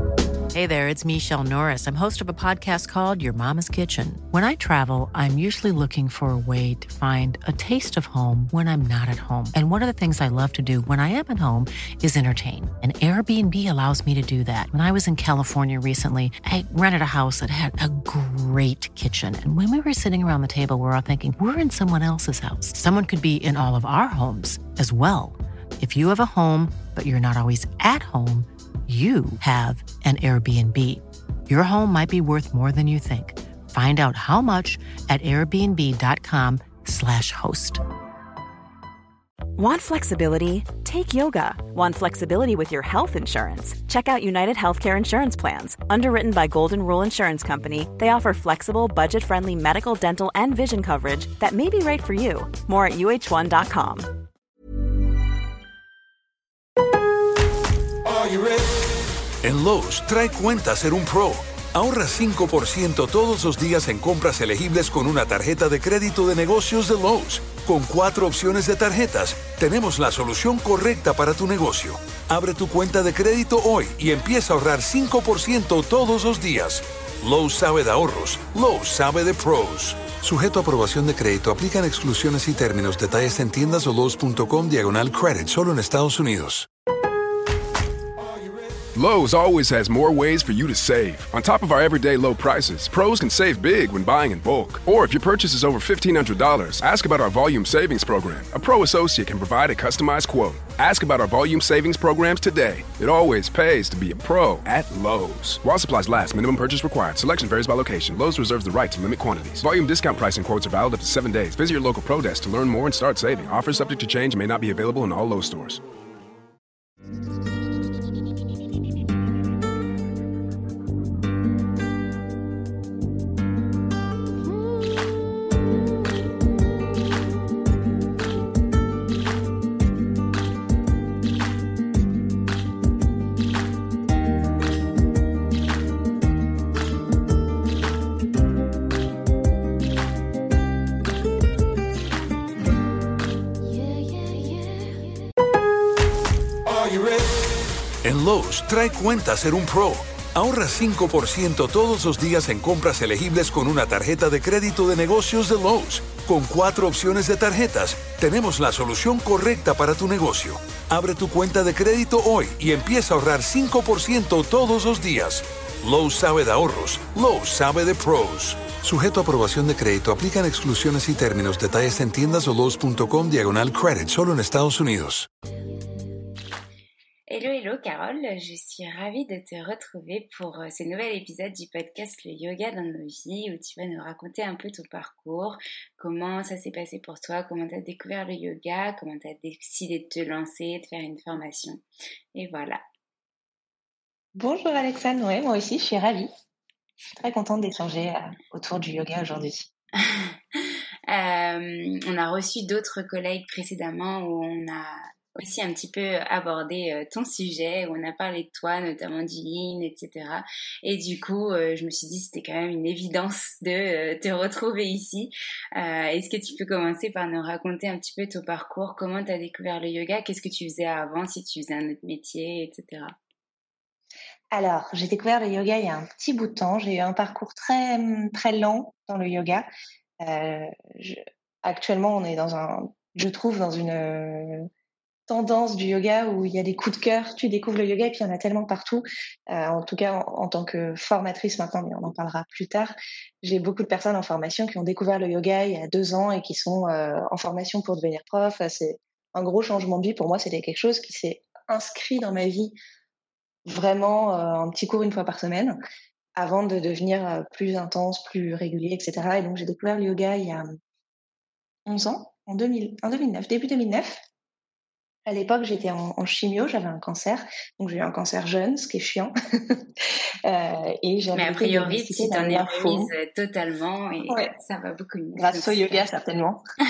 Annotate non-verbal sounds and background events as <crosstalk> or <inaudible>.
Hey there, it's Michelle Norris. I'm host of a podcast called Your Mama's Kitchen. When I travel, I'm usually looking for a way to find a taste of home when I'm not at home. And one of the things I love to do when I am at home is entertain. And Airbnb allows me to do that. When I was in California recently, I rented a house that had a great kitchen. And when we were sitting around the table, we were all thinking, we're in someone else's house. Someone could be in all of our homes as well. If you have a home, but you're not always at home, you have an Airbnb. Your home might be worth more than you think. Find out how much at airbnb.com/slash host. Want flexibility? Take yoga. Want flexibility with your health insurance? Check out United Healthcare Insurance Plans. Underwritten by Golden Rule Insurance Company, they offer flexible, budget friendly medical, dental, and vision coverage that may be right for you. More at uh1.com. En Lowe's, trae cuenta ser un pro. Ahorra 5% todos los días en compras elegibles con una tarjeta de crédito de negocios de Lowe's. Con cuatro opciones de tarjetas, tenemos la solución correcta para tu negocio. Abre tu cuenta de crédito hoy y empieza a ahorrar 5% todos los días. Lowe's sabe de ahorros, Lowe's sabe de pros. Sujeto a aprobación de crédito, aplican exclusiones y términos. Detalles en tiendas o Lowe's.com diagonal credit, solo en Estados Unidos. Lowe's always has more ways for you to save. On top of our everyday low prices, pros can save big when buying in bulk. Or if your purchase is over $1,500, ask about our volume savings program. A pro associate can provide a customized quote. Ask about our volume savings programs today. It always pays to be a pro at Lowe's. While supplies last, minimum purchase required. Selection varies by location. Lowe's reserves the right to limit quantities. Volume discount pricing quotes are valid up to seven days. Visit your local pro desk to learn more and start saving. Offers subject to change may not be available in all Lowe's stores. Lowe's, trae cuenta ser un pro. Ahorra 5% todos los días en compras elegibles con una tarjeta de crédito de negocios de Lowe's. Con cuatro opciones de tarjetas, tenemos la solución correcta para tu negocio. Abre tu cuenta de crédito hoy y empieza a ahorrar 5% todos los días. Lowe's sabe de ahorros, Lowe's sabe de pros. Sujeto a aprobación de crédito, aplican exclusiones y términos. Detalles en tiendas o Lowe's.com diagonal credit, solo en Estados Unidos. Hello, hello Carole, je suis ravie de te retrouver pour euh, ce nouvel épisode du podcast Le Yoga dans nos vies où tu vas nous raconter un peu ton parcours, comment ça s'est passé pour toi, comment tu as découvert le yoga, comment tu as décidé de te lancer, de faire une formation. Et voilà. Bonjour Alexandre, ouais, moi aussi je suis ravie. Je suis très contente d'échanger euh, autour du yoga aujourd'hui. <laughs> Euh, on a reçu d'autres collègues précédemment où on a aussi un petit peu abordé euh, ton sujet, où on a parlé de toi, notamment du etc. Et du coup, euh, je me suis dit c'était quand même une évidence de euh, te retrouver ici. Est-ce que tu peux commencer par nous raconter un petit peu ton parcours, comment tu as découvert le yoga, qu'est-ce que tu faisais avant, si tu faisais un autre métier, etc. Alors, j'ai découvert le yoga il y a un petit bout de temps. J'ai eu un parcours très très lent dans le yoga. Actuellement, on est dans un, je trouve, dans une tendance du yoga où il y a des coups de cœur, tu découvres le yoga et puis il y en a tellement partout. Euh, en tout cas, en, tant que formatrice maintenant, mais on en parlera plus tard, j'ai beaucoup de personnes en formation qui ont découvert le yoga il y a deux ans et qui sont euh, en formation pour devenir prof. C'est un gros changement de vie. Pour moi, c'était quelque chose qui s'est inscrit dans ma vie vraiment euh, un petit cours une fois par semaine avant de devenir plus intense, plus régulier, etc. Et donc, j'ai découvert le yoga il y a 11 ans, en, 2000, en 2009, début 2009. À l'époque, j'étais en, chimio, j'avais un cancer, donc j'ai eu un cancer jeune, ce qui est chiant. <laughs> euh, et Mais a priori, tu t'en es remise totalement et ça va beaucoup mieux. Grâce au yoga, certainement.